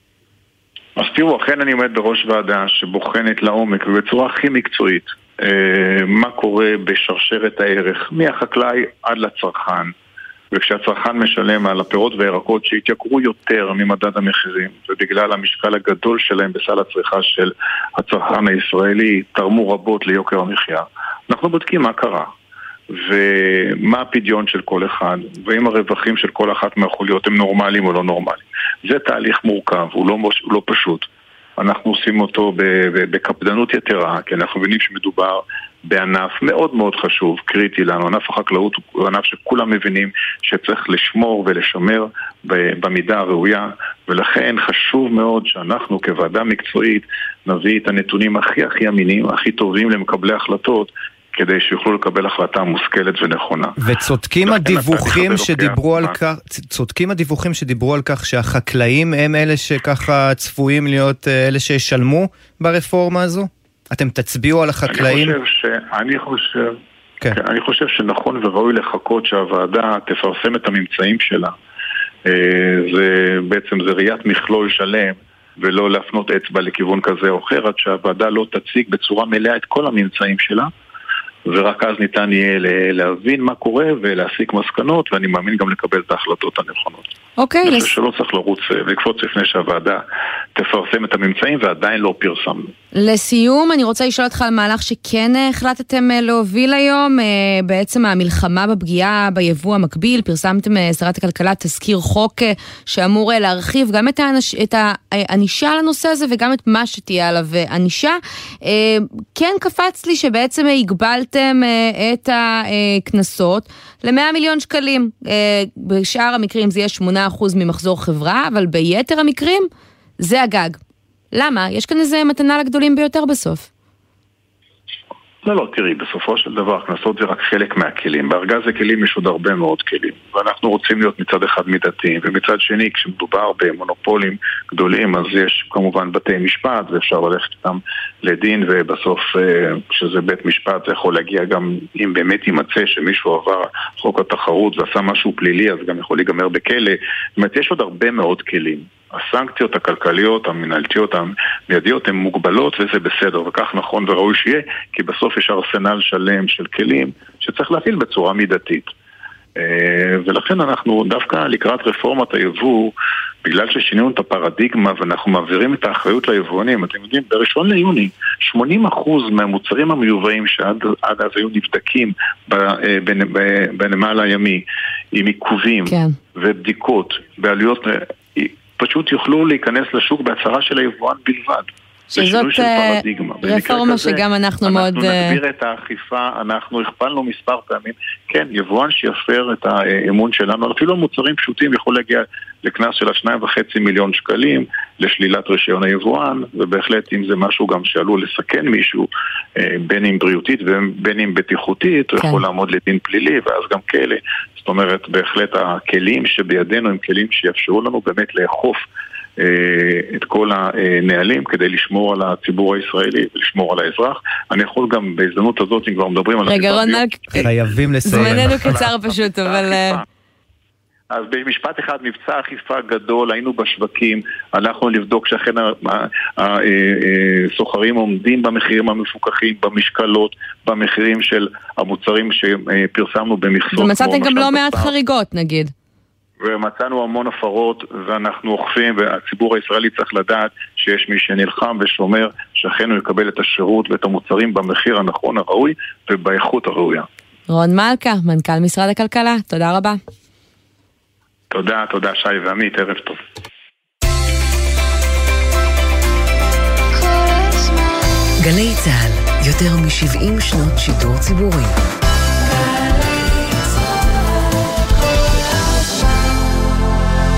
אז תראו, אכן אני עומד בראש ועדה שבוחנת לעומק ובצורה הכי מקצועית מה קורה בשרשרת הערך, מהחקלאי עד לצרכן. וכשהצרכן משלם על הפירות והירקות שהתייקרו יותר ממדד המחירים ובגלל המשקל הגדול שלהם בסל הצריכה של הצרכן הישראלי תרמו רבות ליוקר המחיה. אנחנו בודקים מה קרה ומה הפדיון של כל אחד ואם הרווחים של כל אחת מהחוליות הם נורמליים או לא נורמליים. זה תהליך מורכב, הוא לא, הוא לא פשוט אנחנו עושים אותו בקפדנות יתרה, כי אנחנו מבינים שמדובר בענף מאוד מאוד חשוב, קריטי לנו. ענף החקלאות הוא ענף שכולם מבינים שצריך לשמור ולשמר במידה הראויה, ולכן חשוב מאוד שאנחנו כוועדה מקצועית נביא את הנתונים הכי הכי אמינים, הכי טובים למקבלי החלטות, כדי שיוכלו לקבל החלטה מושכלת ונכונה. וצודקים הדיווחים שדיברו על כך, צודקים הדיווחים שדיברו על כך שהחקלאים הם אלה שככה צפויים להיות אה, אלה שישלמו ברפורמה הזו? אתם תצביעו על החקלאים? אני חושב ש... אני חושב... כן. אני חושב שנכון וראוי לחכות שהוועדה תפרסם את הממצאים שלה. אה, זה בעצם, זה ראיית מכלול שלם. ולא להפנות אצבע לכיוון כזה או אחר, עד שהוועדה לא תציג בצורה מלאה את כל הממצאים שלה, ורק אז ניתן יהיה להבין מה קורה ולהסיק מסקנות, ואני מאמין גם לקבל את ההחלטות הנכונות. אוקיי. אני חושב שלא צריך לרוץ ולקפוץ אה, לפני שהוועדה תפרסם את הממצאים, ועדיין לא פרסמנו. לסיום, אני רוצה לשאול אותך על מהלך שכן אה, החלטתם אה, להוביל היום, בעצם המלחמה בפגיעה ביבוא המקביל. פרסמתם, שרת הכלכלה, תזכיר חוק שאמור להרחיב גם את, הענש, את הענישה לנושא הזה וגם את מה שתהיה עליו ענישה. כן קפץ לי שבעצם הגבלתם את הקנסות ל-100 מיליון שקלים. בשאר המקרים זה יהיה 8% ממחזור חברה, אבל ביתר המקרים זה הגג. למה? יש כאן איזה מתנה לגדולים ביותר בסוף. לא, לא, תראי, בסופו של דבר קנסות זה רק חלק מהכלים. בארגז הכלים יש עוד הרבה מאוד כלים. ואנחנו רוצים להיות מצד אחד מידתיים, ומצד שני, כשמדובר במונופולים גדולים, אז יש כמובן בתי משפט, ואפשר ללכת איתם לדין, ובסוף אה, כשזה בית משפט זה יכול להגיע גם, אם באמת יימצא שמישהו עבר חוק התחרות ועשה משהו פלילי, אז גם יכול להיגמר בכלא. זאת אומרת, יש עוד הרבה מאוד כלים. הסנקציות הכלכליות, המנהלתיות, המיידיות, הן מוגבלות וזה בסדר, וכך נכון וראוי שיהיה, כי בסוף יש ארסנל שלם של כלים שצריך להפעיל בצורה מידתית. אה, ולכן אנחנו דווקא לקראת רפורמת היבוא בגלל ששינינו את הפרדיגמה ואנחנו מעבירים את האחריות ליבואנים, אתם יודעים, בראשון ליוני 80% מהמוצרים המיובאים שעד אז היו נבדקים אה, בנמל הימי עם עיכובים כן. ובדיקות בעלויות, אה, פשוט יוכלו להיכנס לשוק בהצהרה של היבואן בלבד. שזאת אה, רפורמה שגם אנחנו מאוד... אנחנו נגביר את האכיפה, אנחנו הכפלנו מספר פעמים. כן, יבואן שיפר את האמון שלנו, אפילו מוצרים פשוטים יכול להגיע לקנס של השניים וחצי מיליון שקלים, לשלילת רישיון היבואן, ובהחלט אם זה משהו גם שעלול לסכן מישהו, אה, בין אם בריאותית ובין אם בטיחותית, הוא כן. יכול לעמוד לדין פלילי ואז גם כלא. זאת אומרת, בהחלט הכלים שבידינו הם כלים שיאפשרו לנו באמת לאכוף אה, את כל הנהלים כדי לשמור על הציבור הישראלי ולשמור על האזרח. אני יכול גם בהזדמנות הזאת, אם כבר מדברים על... רגע, רון מלק, חייבים לסיים. זמננו קצר פשוט, אבל... אה, אז במשפט אחד, מבצע אכיפה גדול, היינו בשווקים, הלכנו לבדוק שאכן הסוחרים עומדים במחירים המפוקחים, במשקלות, במחירים של המוצרים שפרסמנו במכסות. ומצאתם גם לא מעט חריגות, נגיד. ומצאנו המון הפרות ואנחנו אוכפים והציבור הישראלי צריך לדעת שיש מי שנלחם ושומר שאכן הוא יקבל את השירות ואת המוצרים במחיר הנכון הראוי ובאיכות הראויה. רון מלכה, מנכ"ל משרד הכלכלה, תודה רבה. תודה, תודה שי ועמית, ערב טוב. גלי צה"ל, יותר מ-70 שנות שידור ציבורי.